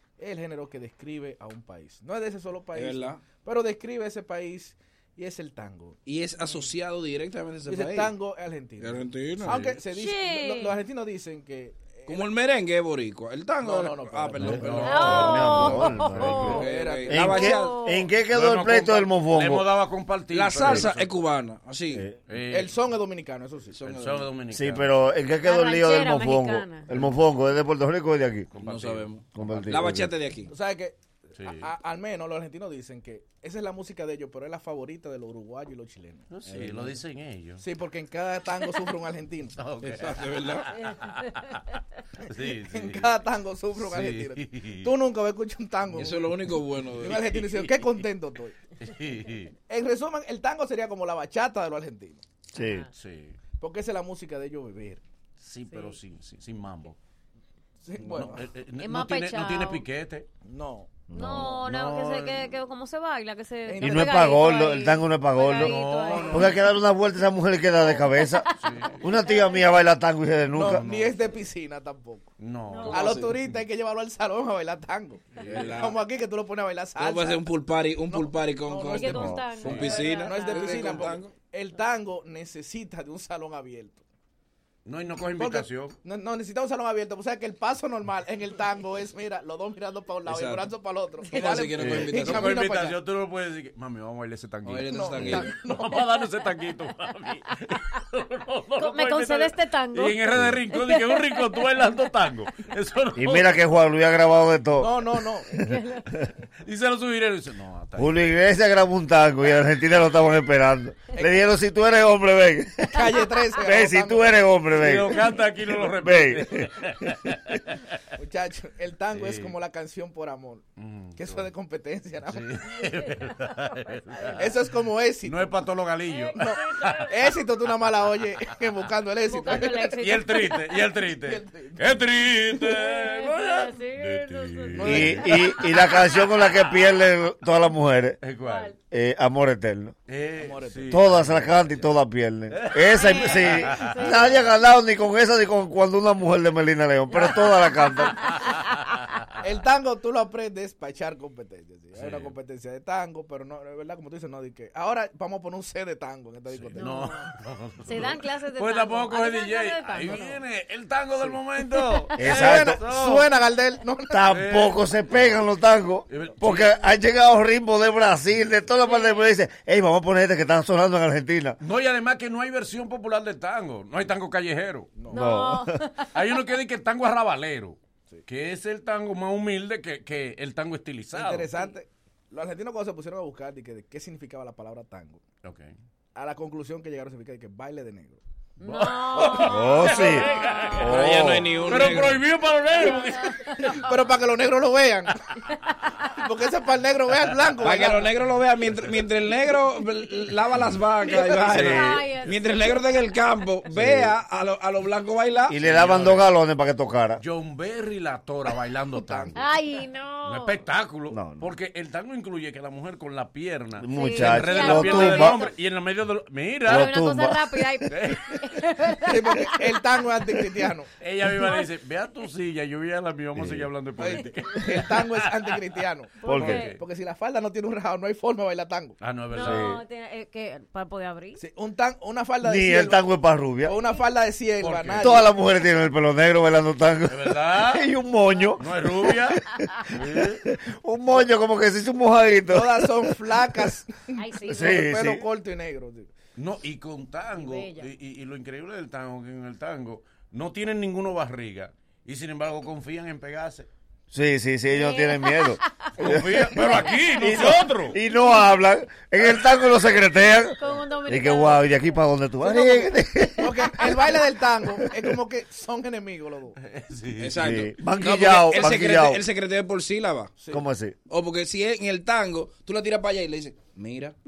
es el género que describe a un país. No es de ese solo país, Es verdad. pero describe ese país y es el tango. Y es asociado directamente a ese Dice país. tango argentino. De Argentina. Aunque se dice, Sí. lo- los argentinos dicen que Como el merengue es boricua. El tango. No, no, no, Ah, perdón, perdón. No. Espérate. ¿En La qué- bachata- en qué quedó No, el no, pleito compa- del mofongo? le hemos dado a compartir, La pero salsa eso- es cubana, así. el son es dominicano, eso sí. El son es dominicano. Sí, pero ¿en qué quedó La el lío del ranchera mofongo? mexicana. ¿El mofongo es de Puerto Rico o es de aquí? No sabemos. Compartido, La ok. bachata de aquí. Tú sabes que Sí. a- a- al menos los argentinos dicen que esa es la música de ellos, pero es la favorita de los uruguayos y los chilenos. No, sí, lo dicen ellos. Ah, Sí, porque en cada tango sufre un argentino. Ok. Exacto, De verdad. Sí, sí. En cada tango sufre un Sí. argentino. Tú nunca vas a escuchar un tango. Eso es lo único bueno de Y un argentino dice, qué contento estoy. Sí. En resumen, el tango sería como la bachata de los argentinos. Sí. Sí. Porque esa es la música de ellos beber. Sí, pero sin, sin, sin mambo. Sí, bueno. No, eh, eh, Es no- más no tiene, pechao. no tiene piquete. No. No, no, que se, que, que cómo se baila, que se... Y no es para gordo, el tango no es para gordo. Pegadito ahí. Porque hay que dar una vuelta y esa mujer le queda de cabeza. Una tía mía baila tango y se desnuda. No, ni es de piscina tampoco. No. A los turistas hay que llevarlo al salón a bailar tango. verdad. Como aquí que tú lo pones a bailar salsa. No puede ser un pool party, un pool party con, con, este es que con- con tango. con piscina. No es de Con piscina. porque tango. El tango necesita de un salón abierto. No, y no coge Porque invitación. No, no, necesita un salón abierto. O sea que el paso normal en el tango es, mira, los dos mirando para un lado y el Exacto. brazo para el otro. Sí. Dale, Sí. y Eh, No camina coge para allá. invitación, tú no puedes decir, que, mami, vamos a bailar ese tanguito. Vamos a bailar ese No, tanguito. no, vamos a darnos ese tanguito, mami. Co- me concede este tango. Y en R de Rincón, dije, un rincón, tú bailando tango. Eso no. Y mira que Juan Luis ha grabado de todo. no, no. y se lo subiré y dice, no, hasta ahí. Julio Iglesias grabó un tango y en Argentina lo estaban esperando. Le dijeron, si tú eres hombre, ven. Calle 13. Ven, si tú eres hombre, ven. Si lo canta aquí, no lo repite. Ven. Muchachos, el tango Sí. es como la canción por amor. Mm, que eso es de competencia, nada más. es verdad, es verdad. Eso es como éxito. No es para todos los galillos. No. Éxito, tú nada más la oyes que buscando el éxito. Y el triste, y el triste. ¡Qué triste! Y, y, y la canción con la que pierden todas las mujeres. ¿Cuál? Eh, Amor Eterno. Eh, sí. Todas la cantan y todas pierden. Esa, y- sí. Nadie ha ganado ni con esa ni con cuando una mujer de Melina León, pero todas la cantan. El tango tú lo aprendes para echar competencias. ¿sí? Hay una competencia de tango, pero no, es verdad, como tú dices, no, di que ahora vamos a poner un C de tango en esta discoteca. No. Se dan clases de Pues tango. tampoco A coge mí me dan DJ. clases de Ahí tango, viene el tango del momento. Exacto. Suena, suena, Gardel. No, Tampoco se pegan los tangos. Eh, Porque han llegado ritmos de Brasil, de toda la parte del mundo. y Dicen, hey, vamos a poner este que están sonando en Argentina. No, y además que no hay versión popular del tango. No hay tango callejero. No. No. hay uno que dice que el tango arrabalero, que es el tango más humilde que, que el tango estilizado. Interesante. Los argentinos cuando se pusieron a buscar de, que, de qué significaba la palabra tango, Ok. a la conclusión que llegaron significa de que baile de negro. Oh. No. Oh, sí. Pero ya no hay ni un Pero negro. prohibido para los negros. Pero para que los negros lo vean. Porque ese es para el negro, vea el blanco. Para que bailando. los negros lo vean, mientras, mientras el negro lava las vacas, y Sí. vaina, mientras el negro está en el campo, vea a los a los blancos Ah, bailar. Y le daban dos galones para que tocara. John Berry la tora bailando tango. Ay, no. Un espectáculo. Porque el tango incluye que la mujer con la pierna. Muchacho, se enreda en lo la pierna del tumba. hombre y en el medio del. Mira. Lo Hay una cosa tumba. rápida ahí. Sí, porque el tango es anticristiano. Ella misma le dice: Ve a tu silla, yo voy a la mía, vamos a seguir hablando de política. El tango es anticristiano. ¿Por qué? Porque si la falda no tiene un rajado, no hay forma de bailar tango. Ah, no, es No, tiene- eh, que, para poder abrir. Sí, un tan, una falda de Ni el cielo. tango es para rubia. O una falda de cielo. nadie. Ah. Todas las mujeres tienen el pelo negro bailando tango. verdad? y un moño. No es rubia. un moño como que se hizo un mojadito. Todas son flacas. Sí, Con el pelo sí. corto y negro. sí. No, y con tango, Bella. y, y- y lo increíble del tango, que en el tango no tienen ninguno barriga y sin embargo confían en pegarse. Sí, sí, sí, ellos no tienen miedo. Confía- pero aquí, Y no- nosotros. Y no hablan. En el tango lo secretean. Y que guau, ¿y de aquí para dónde tú vas? Porque el baile del tango es como que son enemigos los dos. Exacto. Sí. No, porque Banquillao, el, banquillao. secrete, el secreteo es por sílaba. ¿Cómo así? O porque si es en el tango, tú la tiras para allá y le dices, mira.